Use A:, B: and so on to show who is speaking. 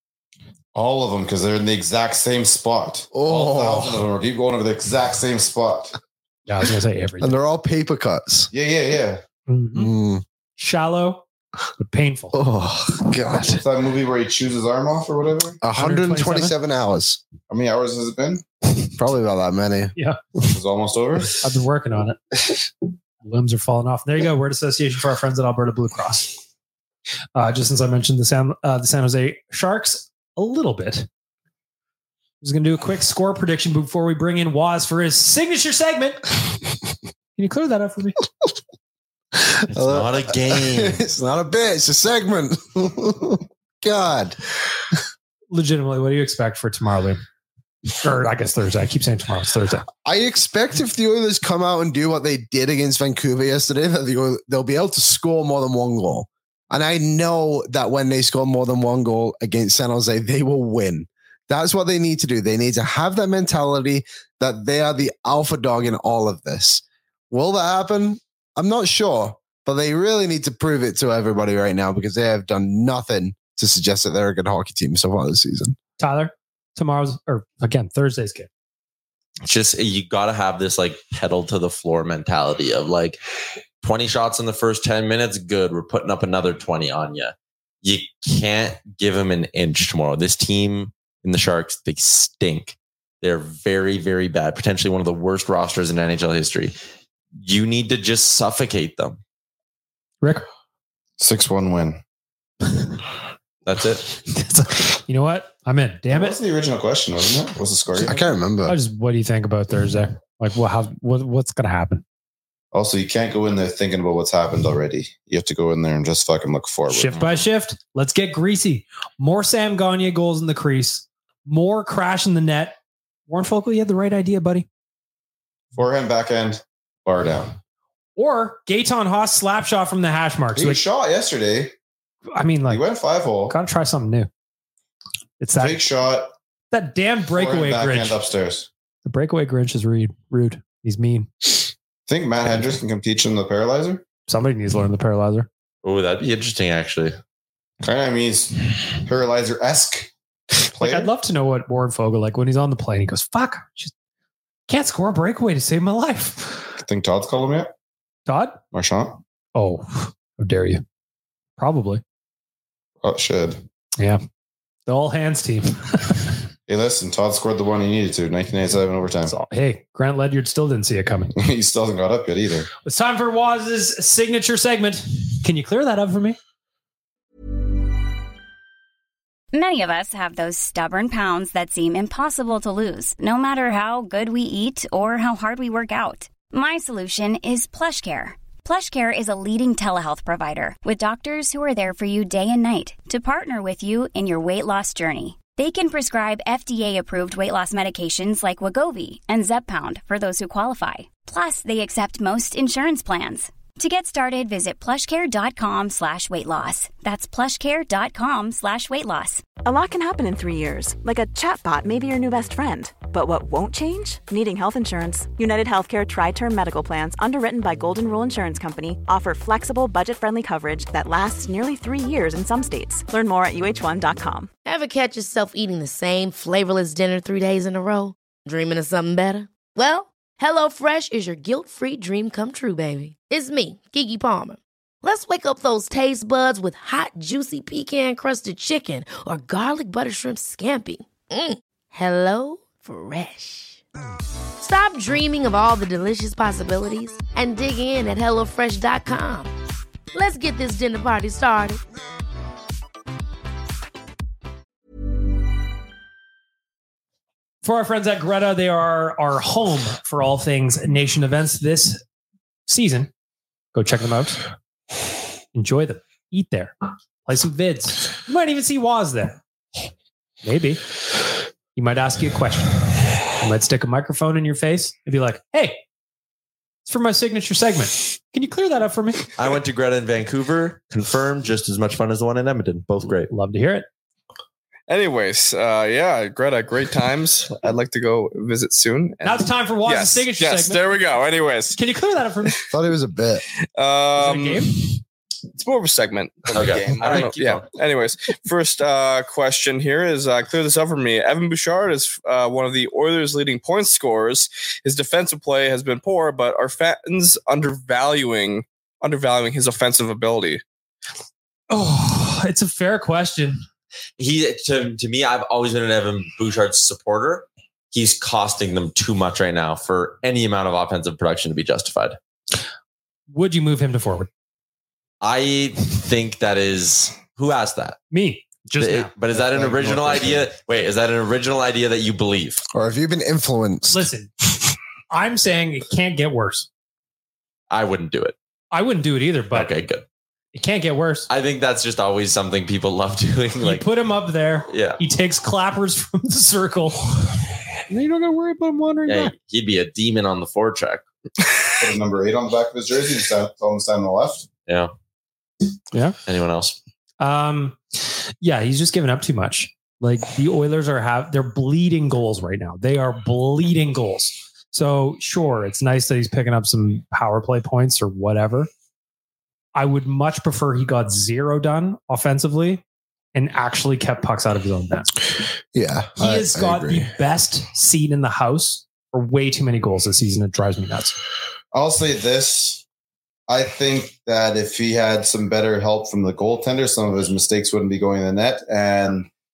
A: All of them because they're in the exact same spot. All
B: Oh.
A: thousand of them are keep going over the exact same spot.
C: Yeah, I was gonna say everything.
B: And they're all paper cuts.
A: Yeah, yeah, yeah.
C: Mhm.
B: Mm.
C: Shallow, but painful.
B: Oh, God.
A: It's that movie where he chews his arm off or whatever.
B: 127 hours.
A: How many hours has it been?
B: Probably about that many.
A: It's almost over.
C: I've been working on it. Limbs are falling off. There you go. Word association for our friends at Alberta Blue Cross. Uh, just since I mentioned the San, uh, the San Jose Sharks a little bit, I'm just going to do a quick score prediction before we bring in Waz for his signature segment. Can you clear that up for me?
D: It's not a game.
B: it's not a bit. It's a segment. God.
C: Legitimately, what do you expect for tomorrow, Liam? Or I guess Thursday. I keep saying tomorrow. It's Thursday.
B: I expect if the Oilers come out and do what they did against Vancouver yesterday, that the Oil- they'll be able to score more than one goal. And I know that when they score more than one goal against San Jose, they will win. That's what they need to do. They need to have that mentality that they are the alpha dog in all of this. Will that happen? I'm not sure, but they really need to prove it to everybody right now because they have done nothing to suggest that they're a good hockey team so far this season.
C: Tyler, tomorrow's, or again, Thursday's game.
D: just you gotta have this like pedal to the floor mentality of like 20 shots in the first 10 minutes good we're putting up another 20 on you you can't give them an inch tomorrow this team in the sharks they stink they're very very bad potentially one of the worst rosters in nhl history you need to just suffocate them
C: Rick?
A: Six one win.
D: that's it
C: It's- you know what? I'm in. Damn
A: That
C: it.
A: was the original question, wasn't it? What's the score?
B: I can't remember.
C: I just, what do you think about Thursday? Like, what, how, what, what's going to happen?
A: Also, you can't go in there thinking about what's happened already. You have to go in there and just fucking look forward.
C: Shift by shift. Let's get greasy. More Sam Gagne goals in the crease. More crash in the net. Warren Fogle, you had the right idea, buddy.
A: Forehand, backhand, bar down.
C: Or Gaetan Haas slap shot from the hash marks.
A: He
C: Which,
A: shot yesterday.
C: I mean,
A: he
C: like,
A: went five hole.
C: gotta try something new. It's
A: Big
C: that
A: shot.
C: that damn breakaway
A: forehand,
C: Grinch.
A: backhand upstairs.
C: The breakaway Grinch is rude. Rude. He's mean.
A: Think Matt Hendrickson can teach him the paralyzer?
C: Somebody needs to learn the paralyzer.
D: oh that'd be interesting actually
A: Kind of. I mean, he's paralyzer esque.
C: Like, I'd love to know what Warren Fogle like when he's on the plane. He goes, "Fuck, just can't score a breakaway to save my life."
A: Think Todd's called him yet?
C: Todd,
A: Marchant?
C: Oh, how dare you? Probably.
A: Oh, should.
C: The all hands team.
A: Hey, listen, Todd scored the one he needed to, 1997 overtime.
C: That's all. Hey, Grant Ledyard still didn't see it coming.
A: he still hasn't got up yet either.
C: It's time for Waz's signature segment. Can you clear that up for me?
E: Many of us have those stubborn pounds that seem impossible to lose, no matter how good we eat or how hard we work out. My solution is PlushCare. PlushCare is a leading telehealth provider with doctors who are there for you day and night to partner with you in your weight loss journey. They can prescribe FDA-approved weight loss medications like Wagovi and Zepbound for those who qualify. Plus, they accept most insurance plans. To get started, visit plushcare.com slash weight loss. That's plushcare.com slash weight loss.
F: A lot can happen in three years, like a chatbot may be your new best friend. But what won't change? Needing health insurance. United Healthcare Tri Term Medical Plans, underwritten by Golden Rule Insurance Company, offer flexible, budget friendly coverage that lasts nearly three years in some states. Learn more at uh1.com.
G: Ever catch yourself eating the same flavorless dinner three days in a row? Dreaming of something better? Well, HelloFresh is your guilt free dream come true, baby. It's me, Gigi Palmer. Let's wake up those taste buds with hot, juicy pecan crusted chicken or garlic butter shrimp scampi. Mm. Hello Fresh. Stop dreaming of all the delicious possibilities and dig in at HelloFresh.com. Let's get this dinner party started.
C: For our friends at Greta, they are our home for all things nation events this season. Go check them out. Enjoy them. Eat there. Play some vids. You might even see Waz there. Maybe. He might ask you a question. He might stick a microphone in your face and be like, hey, it's for my signature segment. Can you clear that up for me?
D: I went to Greta in Vancouver. Confirmed, just as much fun as the one in Edmonton. Both great.
C: Love to hear it.
H: Anyways, uh, yeah, Greta, great times. I'd like to go visit soon.
C: Now it's time for Waz's
H: yes,
C: signature
H: yes,
C: segment.
H: there we go. Anyways,
C: Can you clear that up for me?
B: Thought it was a bit.
C: Is it a
H: um,
C: game?
H: it's more of a segment than a
D: Okay.
H: game. I
D: All right,
H: don't know.
D: keep
H: Yeah. Anyways, first uh, question here is uh, clear this up for me. Evan Bouchard is uh, one of the Oilers' leading point scorers. His defensive play has been poor, but are fans undervaluing undervaluing his offensive ability?
C: Oh, it's a fair question.
D: He to to me, I've always been an Evan Bouchard supporter. He's costing them too much right now for any amount of offensive production to be justified.
C: Would you move him to forward?
D: I think that is who asked that.
C: Me. Just
D: It-
C: now.
D: but is that an
B: That's like
D: original
B: North
D: idea? Wait, is that an original idea that you believe?
B: Or have you been influenced?
C: Listen, I'm saying it can't get worse.
D: I wouldn't do it.
C: I wouldn't do it either, but
D: okay, good.
C: it can't get worse.
D: I think that's just always something people love doing. Like,
C: you put him up there.
D: yeah,
C: He takes clappers from the circle. And you don't got to worry about him wandering
D: yeah,
C: back.
D: he'd be a demon on the four track.
A: Put his number eight on the back of his jersey and stand, tell him to stand on the left.
D: Yeah,
C: Yeah.
D: Anyone else?
C: Um, yeah, he's just giving up too much. Like the Oilers are have they're bleeding goals right now. They are bleeding goals. So sure, it's nice that he's picking up some power play points or whatever. I would much prefer he got zero done offensively and actually kept pucks out of his own net.
B: Yeah.
C: He
B: I-
C: has
B: I
C: got
B: agree.
C: the best seat in the house for way too many goals this season. It drives me nuts.
A: I'll say this. I think that if he had some better help from the goaltender, some of his mistakes wouldn't be going in the net and